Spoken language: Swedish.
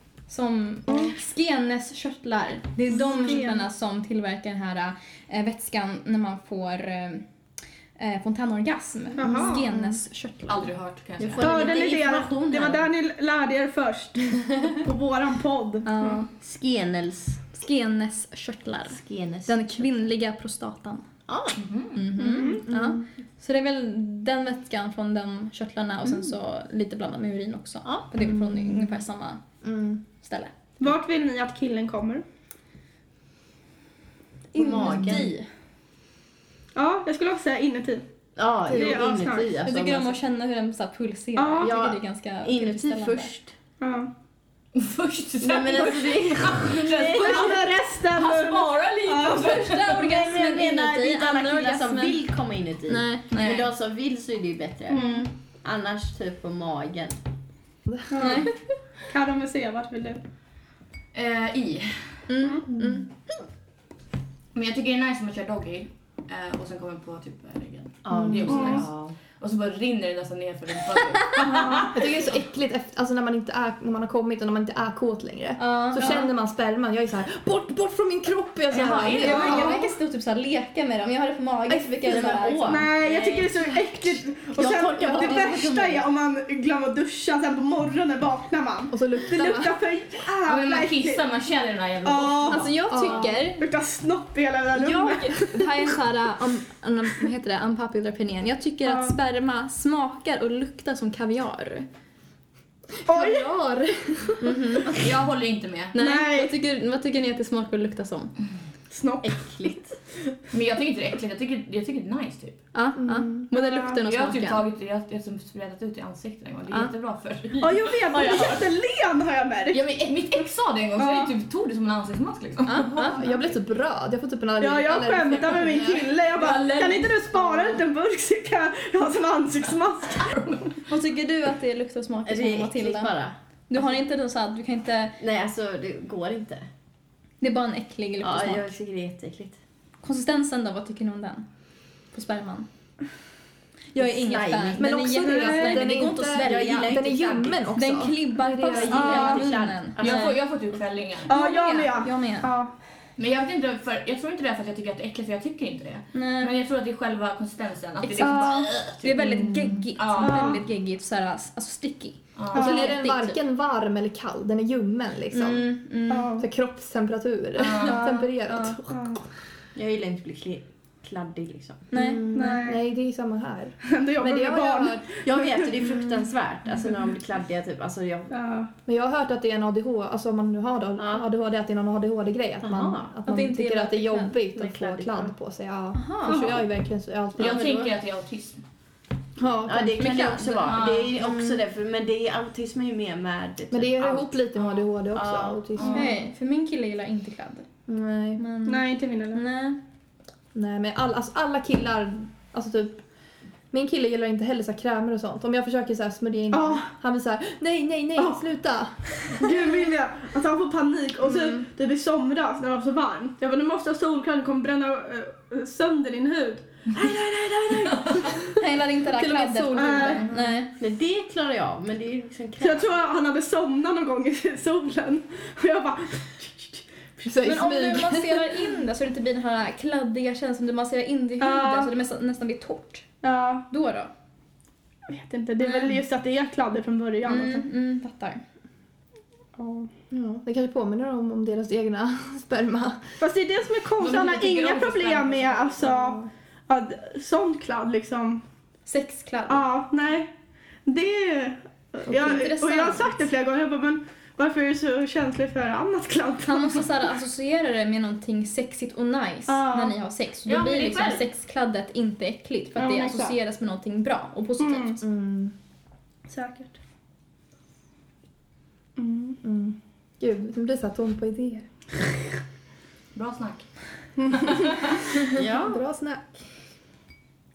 Som Skenes körtlar. Det är de körtlarna som tillverkar den här eh, vätskan när man får eh, eh, fontänorgasm. Jaha. Skenes körtlar. Aldrig hört kan jag säga. Hörde lite ni det? information Det var här. där ni lärde er först. På våran podd. Ja. Skenels. Skenes körtlar. Skenes. Den kvinnliga prostatan. Ah. Mhm. Ja. Så det är väl den vätskan från de körtlarna och sen så lite blandat med urin också. Ja. För det är väl från ungefär samma Mm. ställe. Vart vill ni att killen kommer? På magen. Inuti. Ja, jag skulle också säga inuti. Ja, Det är jo, avsnack. inuti. Jag Alltså, tycker om man- att känna hur den så här pulserar. Ja. Jag tycker Ja, det är ganska inuti tillfredsställande. först. Ja. Först sen. Nej, men alltså, det är- Nej, Han har resten. Han sparar lite. Ja. Första Nej, men jag orgasmen menar, det är inuti, inte alla andra killar som orgasmen... vill komma inuti. Nej, Men nej. de som vill så är det ju bättre. Mm. Annars typ på magen. nej. Karin Museum, vart vill du? Eh, I. Mm. Mm. Men jag tycker det är nice om man kör doggy eh, och sen kommer på typ eh, ryggen. Ja, Det är också mm. nice. Och så bara rinner det nästan ner för rumpan. Jag tycker det är så äckligt efter, alltså när, man inte är, när man har kommit och när man inte är kåt längre. Ja, Så ja. känner man sperman. Jag är så här, bort, bort från min kropp! Jag är så Jaha, här, jag, jag, jag brukar stå och typ så här leka med dem. Jag har det på magen så brukar jag så här... liksom- Nej, jag tycker det är så äckligt. Och Jag sen, torkar bara det av med värsta är om man glömmer att duscha, sen på morgonen vaknar man. och så Det luktar man. luktar för Ja, men jävla man äckligt. kissar, man känner den här jävla Ja. doften. Alltså jag tycker... Det luktar snopp i hela det här Jag, rummet. det här är en sån här, um, um, vad heter det, unpopular opinion. Jag tycker Ja. att sperma smakar och luktar som kaviar. Oj! Jag håller inte med. Nej. Nej. Vad, tycker, vad tycker ni att det smakar och luktar som? Snopp. Äckligt. Men jag tycker inte det är äckligt, jag tycker, jag tycker det är nice typ. Ja, Mm. ja. Både lukten och Jag har typ smaken. tagit det, jag har typ sprättat ut det i ansiktet en gång. Det är Ja. jättebra för Ja, jag vet. Man blir jättelen har jag märkt. Ja, men mitt ex sa det en gång så Ja. jag typ tog det som en ansiktsmask liksom. Jag blev typ röd. Jag får typ en allergi. Ja, jag allergi- skämtar med min kille. Jag bara, kan inte du spara ut en burk så kan jag ha som ansiktsmask? Vad tycker du att det luktar och Alltså, smakar Det som är äckligt Matilda? bara. Du har inte någon sån här, du kan inte... Nej, alltså det går inte. Det är bara en äcklig lukt och Ja, smak. jag tycker det är jätteäckligt. Konsistensen då, vad tycker ni om den? På sperman? Jag är ingen Slimy. fan. Men Men den också är det att jätteslimmig. den Det är går inte att inte- svälja. jag gillar Den är ljummen också. Den klibbar jag fast gillar. i munnen. Jag får, jag får typ fällningar. Ja, jag med. Jag med. Ja. Men jag vet inte, för, jag tror inte det är för att jag tycker att det är äckligt, för jag tycker inte det. Nej. Men jag tror att det är själva konsistensen. Att det är liksom, Ja. Det är väldigt geggigt. Ja. Väldigt geggigt. Såhär, alltså sticky. Ja. Och så är den Letigt, varken varm eller kall. Den är ljummen liksom. Mm, mm. Ja. Så kroppstemperatur. Ja. Tempererat. Ja. Jag gillar inte att bli kli- kladdig liksom. Nej. Mm, Nej. Nej, det är ju samma här. Då jobbar Men det med har jag barn. hört. Jag vet, det är fruktansvärt. Alltså när de blir kladdiga typ. Alltså jag... Ja. Men jag har hört att det är en ADHD, alltså om man nu har då, Ja. ADHD, att det är någon ADHD-grej. Att man, Jaha. att man det inte tycker är att det är jobbigt med att få kladd i kladd kläder. på sig. Ja. Aha. För så jag är ju verkligen så. Jag har alltid, Jag tänker att det är autism. ja, Ja, det kan Men det kladd, också vara. ja. Det är också det, för, men det är autism är ju mer med... typ men det är allt. ihop lite med ADHD också. Ja. Autism. Nej, för min kille gillar inte kladd. Nej. Men... Nej, inte min eller. Nej. Nej, men all, alltså, alla killar, alltså typ min kille gillar inte heller så här krämer och sånt. Om jag försöker så här smörja in Ja. han blir så här: nej, nej, nej, Ja. sluta. Gud min jag. Alltså han får panik och typ det blir somras när det var så varmt. Jag bara, nu måste jag ha solkräm, det kommer bränna eh, sönder din hud. Han gillar inte det där Till och med kladdet. solbrillor. Nej. Nej, det klarar jag av, men det är ju liksom Så jag tror han hade somnat någon gång i solen. Och jag bara... Så här, i Men om du smyg. masserar in det så det inte blir den här kladdiga känslan. Du masserar in det i huden Ja. så det nästan, nästan blir torrt. Ja, Då då? jag vet inte. Det är väl just att det är kladdigt från början. Mm, Alltså. mm, fattar. Ja. Ja, det kanske påminner om, om deras egna sperma. Fast det är det som är konstigt. De Han har tycker inga om det problem med alltså, att, sånt kladd liksom. Sexkladd. Ja, nej. Det är... Jag, och jag har sagt det flera gånger. Jag bara, men varför är du så känslig för annat kladd? Han måste så här associera det med någonting sexigt och nice Ja. när ni har sex. Så då Ja, men blir det är liksom själv. sexkladdet inte äckligt för att Ja, det men exakt. associeras med någonting bra och positivt. Mm. Mm. Säkert. Mm. Gud, nu blir jag så här tom på idéer. Bra snack. Ja. Bra snack.